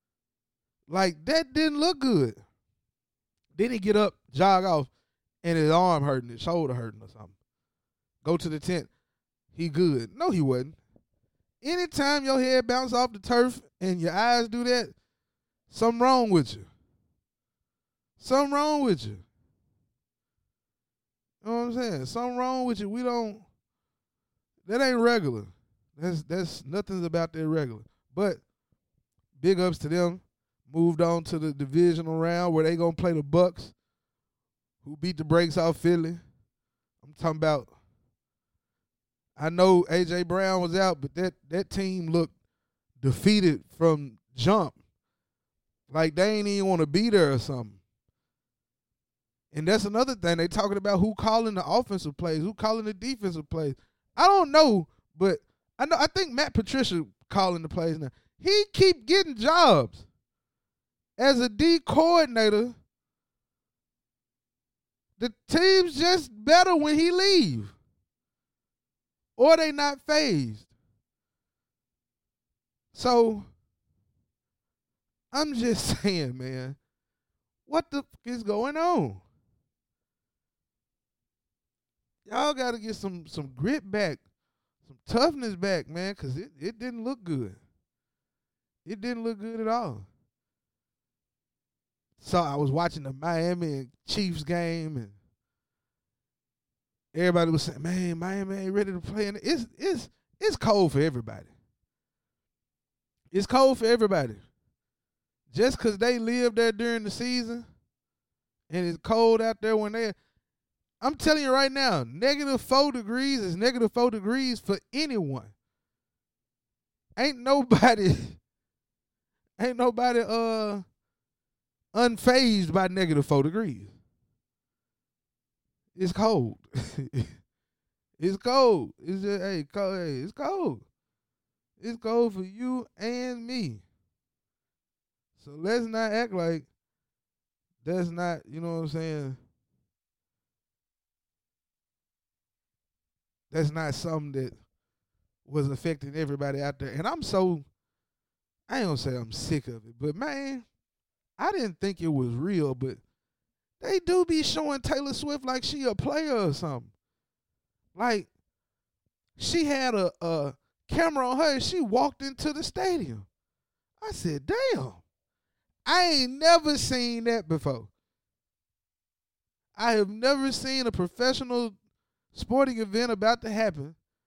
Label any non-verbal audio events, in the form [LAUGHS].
Like that didn't look good. Then he get up, jog off, and his arm hurting, his shoulder hurting or something. Go to the tent. He good. No, he wasn't. Anytime your head bounce off the turf and your eyes do that, something wrong with you. Something wrong with you. You know what I'm saying? Something wrong with you. We don't. That ain't regular. That's that's nothing's about that regular. But big ups to them. Moved on to the divisional round where they gonna play the Bucs, who beat the brakes off Philly. I'm talking about I know AJ Brown was out, but that that team looked defeated from jump. Like they ain't even want to be there or something. And that's another thing. They talking about who calling the offensive plays, who calling the defensive plays. I don't know, but I know I think Matt Patricia calling the plays now. He keep getting jobs as a D coordinator. The team's just better when he leave or they not phased. So I'm just [LAUGHS] saying, man, what the fuck is going on? Y'all got to get some some grit back, some toughness back, man, because it, it didn't look good. It didn't look good at all. So I was watching the Miami Chiefs game and everybody was saying, "Man, Miami ain't ready to play." And it's it's it's cold for everybody. It's cold for everybody. Just because they live there during the season, and it's cold out there when they. I'm telling you right now, negative four degrees is negative four degrees for anyone. Ain't nobody, [LAUGHS] ain't nobody uh unfazed by negative four degrees. It's cold. [LAUGHS] it's cold. It's just hey, cold, hey, it's cold. It's cold for you and me. So let's not act like that's not, you know what I'm saying? That's not something that was affecting everybody out there. And I'm so I ain't gonna say I'm sick of it, but man, I didn't think it was real, but they do be showing Taylor Swift like she a player or something. Like she had a, a camera on her and she walked into the stadium. I said, damn. I ain't never seen that before. I have never seen a professional sporting event about to happen